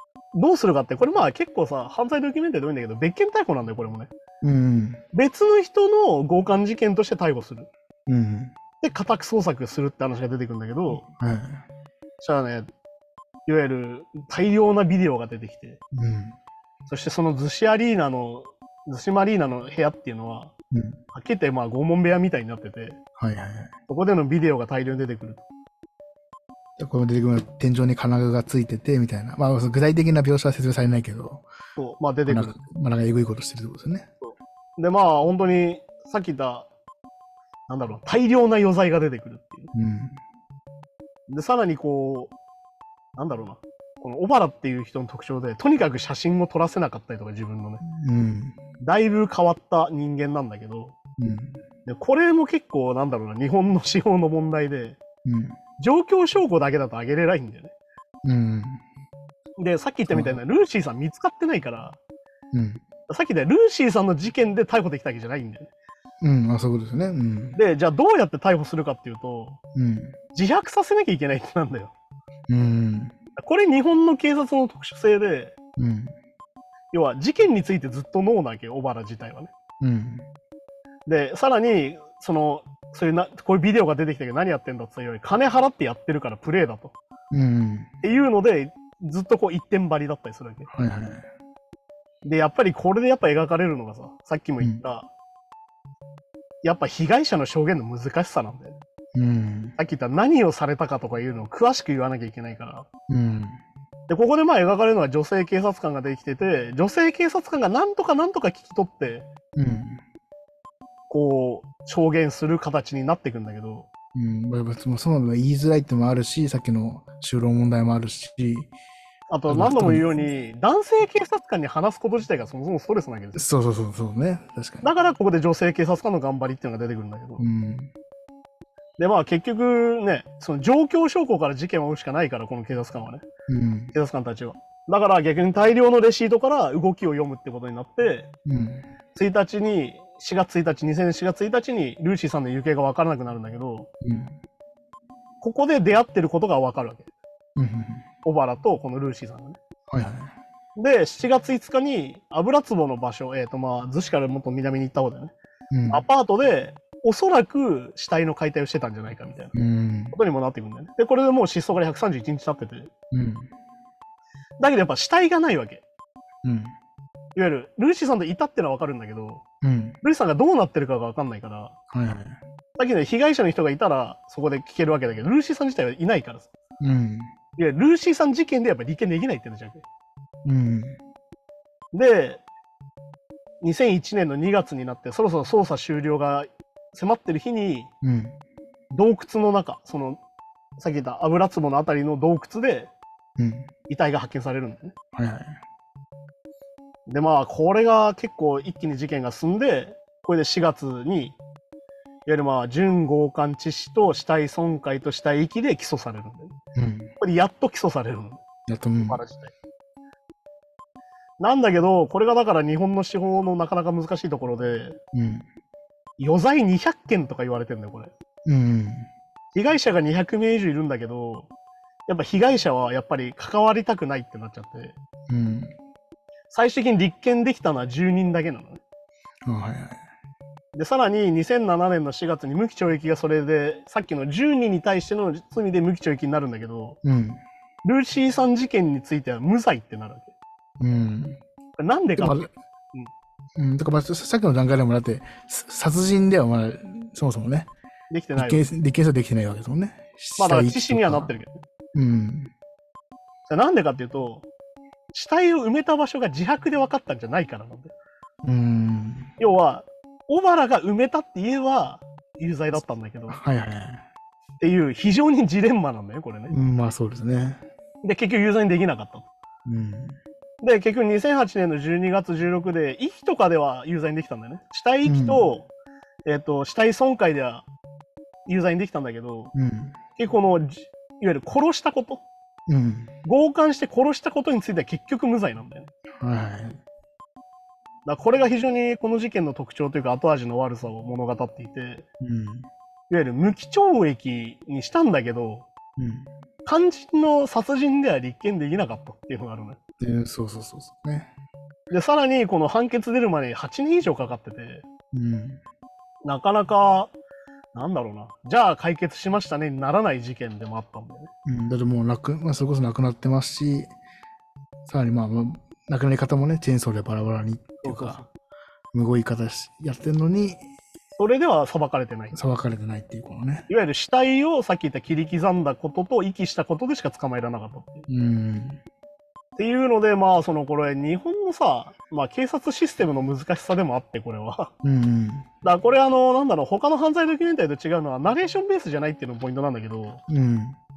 どうするかって、これまあ結構さ、犯罪ドキュメンタリーでもいいんだけど、別件逮捕なんだよ、これもね。うん。別の人の強姦事件として逮捕する。うん。で、家宅捜索するって話が出てくるんだけど、はい。そしたらね、いわゆる大量なビデオが出てきて、うん。そしてその逗子アリーナの、逗子マリーナの部屋っていうのは、うん。はっきり言ってまあ拷問部屋みたいになってて、はいはいはい。そこでのビデオが大量に出てくる。でこの出てくるのは天井に金具がついてて、みたいな。まあ、その具体的な描写は説明されないけど、そう、まあ出てくなんるか。、まあ、なんかえぐいことしてるってことですよね。で、まあ本当に、さっき言った、なんだろう、大量な余罪が出てくるっていう。うん。で、さらにこう、なんだろうな、この小原っていう人の特徴で、とにかく写真を撮らせなかったりとか、自分のね、うん。だいぶ変わった人間なんだけど、うん。でこれも結構、なんだろうな、日本の司法の問題で、うん。状況証拠だけだとあげれないんだよね。うん。で、さっき言ったみたいな、ルーシーさん見つかってないから、うん。さっきでルーシーさんの事件で逮捕できたわけじゃないんだよね。うん。まあ、そういうことですよね。うん。で、じゃあどうやって逮捕するかっていうと、うん。自白させなきゃいけないってなんだよ。うん。これ日本の警察の特殊性で、うん。要は事件についてずっとノーなわけよ、小原自体はね。うん。で、さらに、その、そういうな、こういうビデオが出てきたけど何やってんだって言ったより、金払ってやってるからプレイだと。うん。っていうので、ずっとこう一点張りだったりするわけ。はいはい。で、やっぱりこれでやっぱ描かれるのがさ、さっきも言った、やっぱ被害者の証言の難しさなんだよね。うん。さっき言った何をされたかとかいうのを詳しく言わなきゃいけないから。うん。で、ここでまあ描かれるのは女性警察官ができてて、女性警察官がなんとかなんとか聞き取って、うん。こう、証言する形になっていくんだけど、うん、まあまあそのその言いづらいってのもあるし、さっきの就労問題もあるし、あと何度も言うように、男性警察官に話すこと自体がそもそもストレスなわけですよ。そうそうそうそうね、確かだからここで女性警察官の頑張りっていうのが出てくるんだけど。に。うん、で、まあ結局ね、その状況証拠から事件を追うしかないから、この警察官はね。うん、警察官たちは。だから逆に大量のレシートから動きを読むってことになって、うん、 1日に、4月1日、2000年4月1日にルーシーさんの行方が分からなくなるんだけど、うん、ここで出会ってることが分かるわけ。うん、小原とこのルーシーさんがね。はいはい。で、7月5日に油壺の場所、えっ、とまあ、逗子からもっと南に行った方だよね。うん、アパートで、おそらく死体の解体をしてたんじゃないかみたいなうん、ことにもなってくるんだよね。で、これでもう失踪から131日経ってて。うん、だけどやっぱ死体がないわけ。うん、いわゆる、ルーシーさんといたってのは分かるんだけど、うん、ルイさんがどうなってるかが分かんないから、はいはい。さっきの被害者の人がいたら、そこで聞けるわけだけど、ルーシーさん自体はいないからさ。うん、いや、ルーシーさん事件でやっぱ立件できないってなっちゃうん、う。で、2001年の2月になって、そろそろ捜査終了が迫ってる日に、うん、洞窟の中、その、さっき言った油壺のあたりの洞窟でうん、遺体が発見されるんだよね。はいはい。で、まあ、これが結構一気に事件が進んで、これで4月に、いわゆるまあ、準強姦致死と死体損壊と死体遺棄で起訴されるんだよね。うん、これやっと起訴されるの、やっと、うん、バラ自体。なんだけど、これがだから日本の司法のなかなか難しいところで、うん、余罪200件とか言われてんだよ、これ。うん、被害者が200名以上いるんだけど、やっぱ被害者はやっぱり関わりたくないってなっちゃって、うん、最終的に立件できたのは10人だけなのね。あはいはい。で、さらに2007年の4月に無期懲役がそれで、さっきの10人に対しての罪で無期懲役になるんだけど、うん、ルーシーさん事件については無罪ってなるわけ。うん。これなんででもかっあてれ、うん、とか、まあ、ささっきの段階でもだって、さ殺人ではまあ、そもそもね、できてないわけ立件立件者できてないわけですもんね。まあだから死体致死にはなってるけどね。うん。それなんでかっていうと、死体を埋めた場所が自白で分かったんじゃないからなんだよ。うん。要は、小原が埋めたって言えば有罪だったんだけど、っはいはいはい。ていう非常にジレンマなんだよ、これねう。ん、まあそうですね。で、結局有罪にできなかったと。うん。で、結局2008年の12月16で、遺棄とかでは有罪にできたんだよね。死体遺棄と、えっ、と、死体損壊では有罪にできたんだけど、うん。結構この、じいわゆる殺したこと、うん。強姦して殺したことについては結局無罪なんだよね。はいはい。だからこれが非常にこの事件の特徴というか後味の悪さを物語っていて、いわゆる無期懲役にしたんだけど、う肝心の殺人では立件できなかったっていうのがあるね。ん。で、そうそうそうそうね。で、さらにこの判決出るまでに8年以上かかってて、うん。なかなか、なんだろうな、じゃあ解決しましたねにならない事件でもあったんだよね。うん、だってもうなく、まあ、それこそなくなってますし、さらにまあ、まあ亡くなり方もね、チェーンソーでバラバラにっていうそうそうそか、むごい言い方しやってんのに、それでは裁かれてない。裁かれてないっていう、このね。いわゆる死体をさっき言った切り刻んだことと遺棄したことでしか捕まえられなかったっていう。うん。っていうので、まあ、そのこれ、日本のさ、まあ、警察システムの難しさでもあって、これは。うん。だからこれ、あの、なんだろう、他の犯罪ドキュメンタリーと違うのは、ナレーションベースじゃないっていうのもポイントなんだけど、うん。